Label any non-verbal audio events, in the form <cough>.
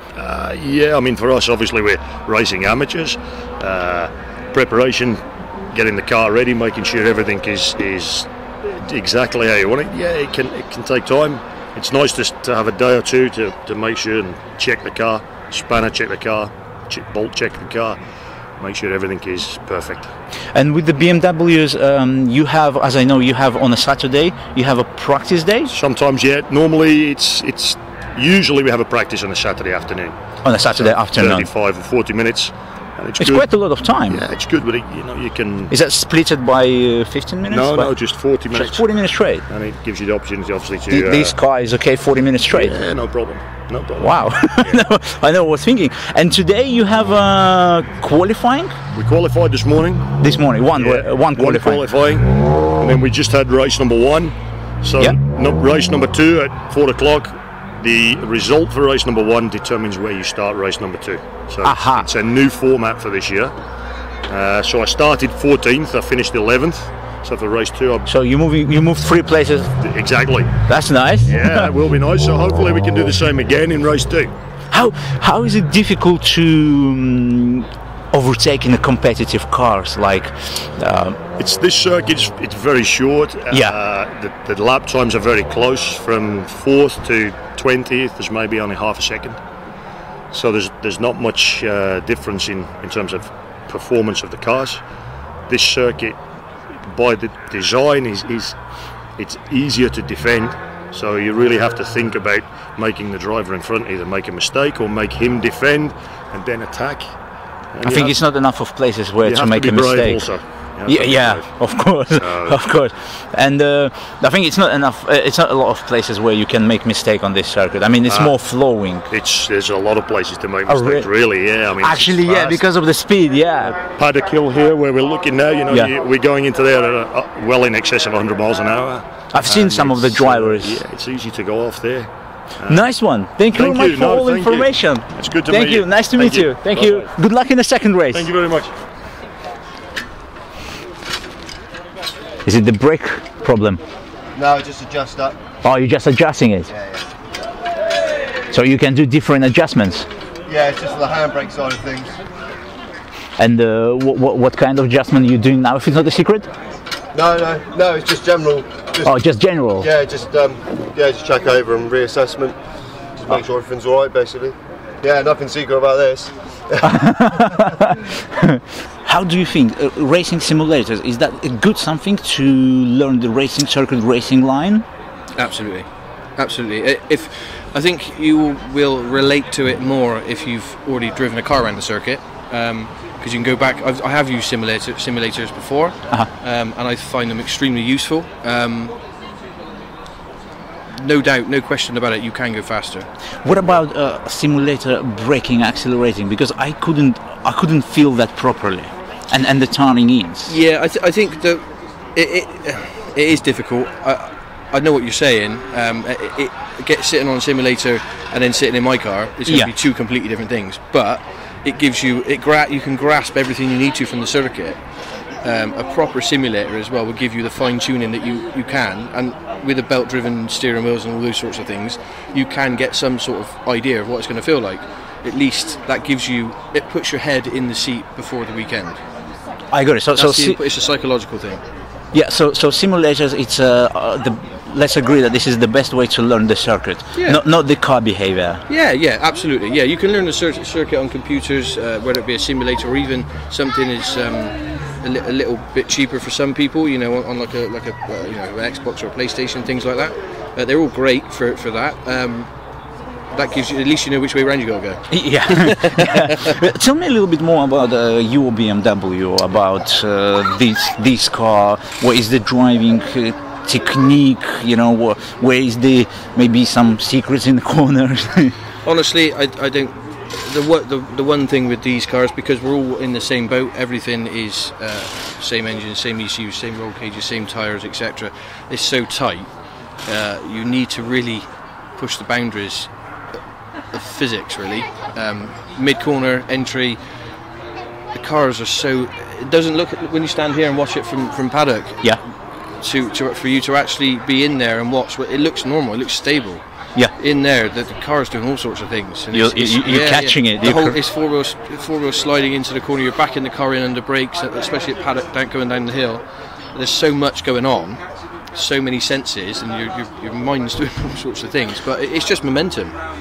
Uh, yeah, I mean, for us, obviously, we're racing amateurs. Uh, preparation, getting the car ready, making sure everything is is exactly how you want it. Yeah, it can it can take time. It's nice to, to have a day or two to, to make sure and check the car, spanner check the car, check, bolt check the car, make sure everything is perfect. And with the BMWs, um, you have, as I know, you have on a Saturday, you have a practice day. Sometimes, yeah. Normally, it's it's usually we have a practice on a Saturday afternoon. On a Saturday afternoon. 35 or 40 minutes it's, It's quite a lot of time. yeah, it's good. But it, you know, you can. Is that splitted by uh, 15 minutes? No, no, just 40 minutes. Just 40 minutes straight. and it gives you the opportunity, obviously, to. Th- uh, This car is okay 40 minutes straight. Yeah, no problem. No problem. Wow, <laughs> I know. I was thinking. And today you have uh, qualifying We qualified this morning. this morning. One, Yeah, one qualifying. qualifying, and then we just had race number one. So Yeah. no, race number two at four o'clock. The result for race number one determines where you start race number two. So it's- Aha. it's a new format for this year. Uh, so I started 14th. I finished 11th. So for race two, I, So you moving? You moved three places. exactly. That's nice. Yeah, it will be nice. So hopefully we can do the same again in race two. How how is it difficult to um, overtake in the competitive cars? Like, uh, It's this circuit. It's, very short. Yeah. Uh, the, the lap times are very close. From fourth to twentieth, there's maybe only half a second. So there's there's not much uh, difference in in terms of performance of the cars. This circuit, by the design, is is it's easier to defend. So you really have to think about making the driver in front either make a mistake or make him defend and then attack. And I think have- it's not enough of places where to make to a mistake. Also. You Yeah, yeah, of course, <laughs> of course, and uh, I think it's not enough. Uh, it's not a lot of places where you can make mistake on this circuit. I mean, it's Ah. more flowing. It's there's a lot of places to make Oh, mistakes. really? really? yeah. I mean, Actually, yeah, because of the speed. Yeah, Paddock Hill here, where we're looking now, you know, Yeah. you, we're going into there at uh, well in excess of 100 miles an hour. I've seen some of the uh, drivers. yeah, it's easy to go off there. Nice one. Thank you Thank very you. much for No, all thank you. information. It's good to Thank meet you. you. Nice to Thank meet you. you. Thank you. Bye-bye. Good luck in the second race. Thank you very much. Is it the brake problem? No, just adjust up. Oh, you're just adjusting it. Yeah. So you can do different adjustments. Yeah, it's just for the handbrake side of things. And uh, what, what, kind of adjustment are you doing now? If it's not a secret? No, no, no, it's just general. Just, Oh, just general. Yeah, just um, yeah, just check over and reassessment. Just make sure everything's all right, basically. Yeah, nothing secret about this. <laughs> How do you think uh, racing simulators is that a good something to learn the racing circuit, racing line? Absolutely, absolutely. If I think you will relate to it more if you've already driven a car around the circuit, because you can go back. I've, I have used simulator, simulators before, um, and I find them extremely useful. Um, no doubt, no question about it. You can go faster. What about uh, simulator braking, accelerating? Because I couldn't, I couldn't feel that properly, and and the turning ins. Yeah, I, th- I think that it, it, it is difficult. I, I know what you're saying. Um, it, it, get sitting on a simulator and then sitting in my car is going to Yeah. be two completely different things. But it gives you it gra- you can grasp everything you need to from the circuit. Um, a proper simulator as well will give you the fine tuning that you, you can, and with a belt driven steering wheels and all those sorts of things, you can get some sort of idea of what it's going to feel like. At least that gives you it puts your head in the seat before the weekend. I got it. So, so the- it's a psychological thing. yeah, so so simulators. It's uh, uh, the. Let's agree that this is the best way to learn the circuit, Yeah. not not the car behavior. Yeah, yeah, absolutely. Yeah, you can learn the cir- circuit on computers, uh, whether it be a simulator or even something is um, a, li- a little bit cheaper for some people. You know, on, on like a like a uh, you know Xbox or a PlayStation, things like that. Uh, they're all great for for that. Um, that gives you at least you know which way around you got to go. <laughs> Yeah. <laughs> Tell me a little bit more about uh, your BMW, about uh, this this car. What is the driving uh, technique? You know, wh- where is the maybe some secrets in the corners? <laughs> Honestly, I, I don't. The, what, the the one thing with these cars because we're all in the same boat. Everything is uh, same engine, same ECU, same roll cages, same tyres, etc. It's so tight. Uh, you need to really push the boundaries of physics. Really, um, mid corner entry. The cars are so. It doesn't look when you stand here and watch it from from paddock yeah. to, to for you to actually be in there and watch. It looks normal. It looks stable Yeah. in there that the car's doing all sorts of things. And You're- you- you're catching it, The whole, it's four wheels, four wheels sliding into the corner. You're backing the car in under brakes, especially at paddock down, going down the hill. There's so much going on, so many senses, and your, your, your mind's <laughs> doing all sorts of things. But it's just momentum.